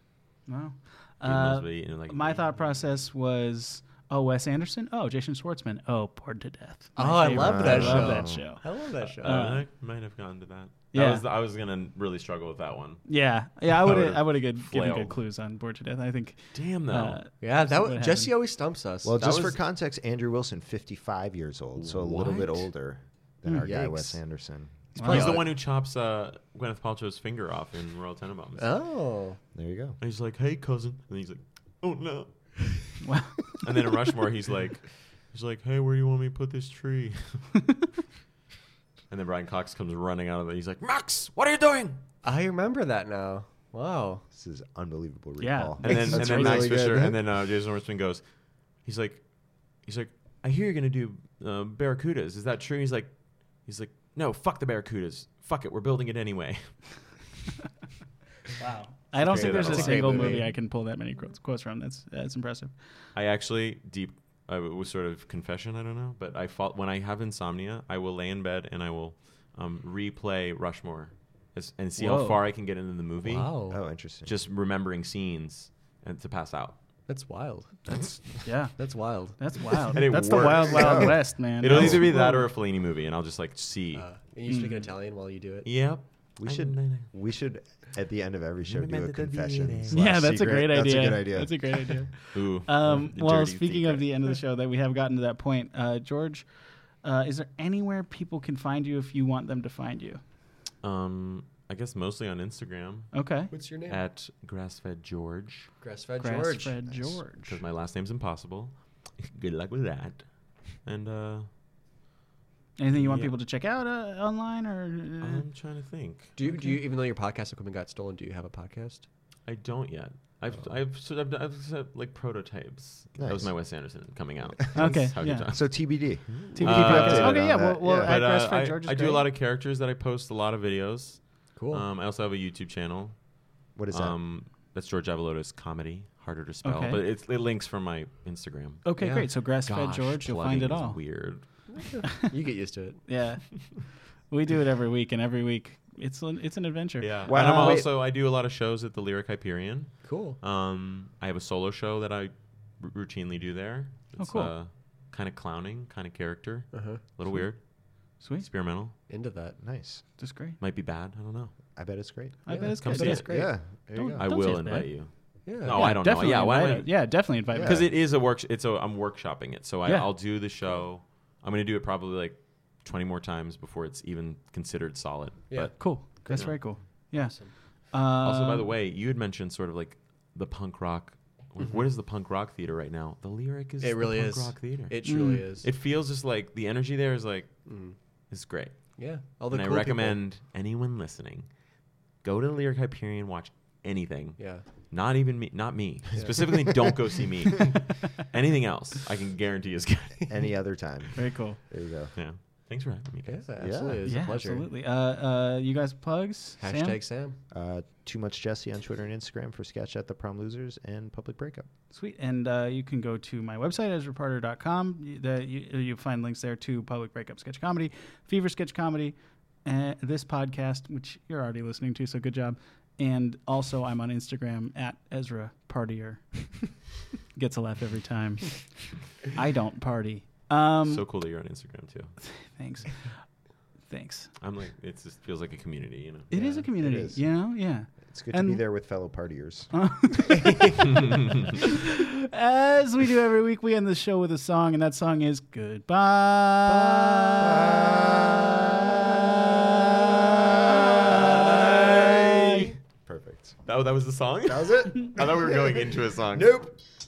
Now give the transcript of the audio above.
wow. must Uh, be eating, like, my me. thought process was, oh, Wes Anderson, oh, Jason Schwartzman, oh, bored to death. My Oh, I favorite. love that I love show. that show. I love that show. Uh, I might have gone to that. yeah. That was the, I was gonna really struggle with that one. Yeah, yeah. I would, would've I would have given good flailed. clues on bored to death. I think. Damn though. Uh, yeah, that what w- Jesse always stumps us. Well, That just was- for context, Andrew Wilson, fifty-five years old, so a little bit What? older than our guy Yikes. Wes Anderson. He's Wow. the one who chops uh, Gwyneth Paltrow's finger off in Royal Tenenbaums. oh, There you go. and he's like, "Hey, cousin," and he's like, "Oh no." Wow. And then in Rushmore, he's like, "He's like, hey, where do you want me to put this tree?" and then Brian Cox comes running out of it. He's like, "Max, what are you doing?" I remember that now. Wow. This is unbelievable Yeah. recall. And then, and That's then Max really good. Fisher, and then uh, Jason Northman goes, he's like, he's like, I hear you're gonna do uh, barracudas. Is that true? He's like, he's like, no, fuck the barracudas. Fuck it, we're building it anyway. wow. I don't great. think there's a That's a great single movie. movie I can pull that many quotes, quotes from. That's that's impressive. I actually deep, I w- was sort of confession. I don't know, but I fought when I have insomnia. I will lay in bed and I will um, replay Rushmore as, and see Whoa. how far I can get into the movie. Wow. oh, interesting. Just remembering scenes and to pass out. That's wild. That's Yeah, That's wild. that's wild. And it that's the works. wild, wild Yeah. west, man. it'll That's- either be that or a Fellini movie, and I'll just like see. Uh, and you speak Mm. in Italian while you do it. yep. we I- should we should at the end of every show do a Remember the confession. beginning. slash Yeah, that's a secret. great idea. That's a good idea. That's a great idea. Ooh. Um, the well, dirty speaking secret. of the end of the show, that we have gotten to that point, uh, George, uh, is there anywhere people can find you if you want them to find you? Um, I guess mostly on Instagram Okay. What's your name? at grassfed George Grassfed Grass George. Fred because George. my last name's impossible. Good luck with that. And uh, Anything you want Yeah. people to check out uh, online or? I'm trying to think. Do you, do you even though your podcast equipment got stolen? Do you have a podcast? I don't yet. I've I've sort of I've, sort of, like prototypes. That was Nice. my Wes Anderson coming out. okay. That's how you Yeah. done. So TBD. TBD Uh, podcast. updated Okay. Yeah. on Well, that, well yeah. at But uh, Grass Fed I, George. Is I do great. a lot of characters that I post a lot of videos. Cool. Um, I also have a YouTube channel. What is that? Um, that's George Avalota's comedy, harder to spell, Okay. but it's, it links from my Instagram. Okay, Yeah. great. So Grass Fed Gosh, George, you'll plugging find it is all. Weird. you get used to it. Yeah. we do it every week, and every week it's an, it's an adventure. Yeah. Wow. And I'm Uh, wait. also I do a lot of shows at the Lyric Hyperion. Cool. Um, I have a solo show that I r- routinely do there. Oh, cool. Uh, kind of clowning, kind of character, a Uh huh. little weird, Sweet. experimental. Into that. nice. That's great. Might be bad. I don't know. I bet it's great. I Yeah, bet it's come good. see That's it. great. Yeah. There you Don't- go. I say will it's invite bad. you. Yeah. No, I don't know. definitely Yeah, why invite would I- it. Yeah, definitely invite me. Yeah. Because it is a work. It's a. I'm workshopping it, so I, Yeah. I'll do the show. I'm gonna do it probably like 20 more times before it's even considered solid. Yeah. But Cool. That's Yeah. very cool. Yeah. Awesome. also, Uh, by the Um, way, you had mentioned sort of like the punk rock. wh- what is the punk rock theater right now? The Lyric is. Mm-hmm. It the really punk is. Rock theater. It truly Mm. is. It feels just like the energy there is like Mm. it's great. Yeah. All the and cool I people- recommend anyone listening go to the Lyric Hyperion, watch anything. Yeah. Not even me, not me. Specifically, don't go see me. anything else, I can guarantee is good. Any other time. Very cool. There you go. yeah. Thanks for having me. Yeah, Guys. absolutely. It was yeah, a pleasure. absolutely. Uh, uh, you guys plugs? Sam? Hashtag Sam. Uh, too much Jesse on Twitter and Instagram for sketch at the prom losers and public breakup. Sweet. And uh, you can go to my website, ezraparter.com. You- That you, you'll find links there to Public Breakup Sketch Comedy, Fever Sketch Comedy, uh, this podcast, which you're already listening to, so good job. And also, I'm on Instagram at Ezra Partier. Gets a laugh every time. I don't party. Um, so cool that you're on Instagram too. thanks. Thanks. I'm like, it just feels like a community, you know. It is a Yeah, it community, is. you know? Yeah. It's good to be And- there with fellow partiers. As we do every week, we end the show with a song, and that song is Goodbye. Perfect. Oh, That, that was the song. That was it. I thought we were going into a song. nope.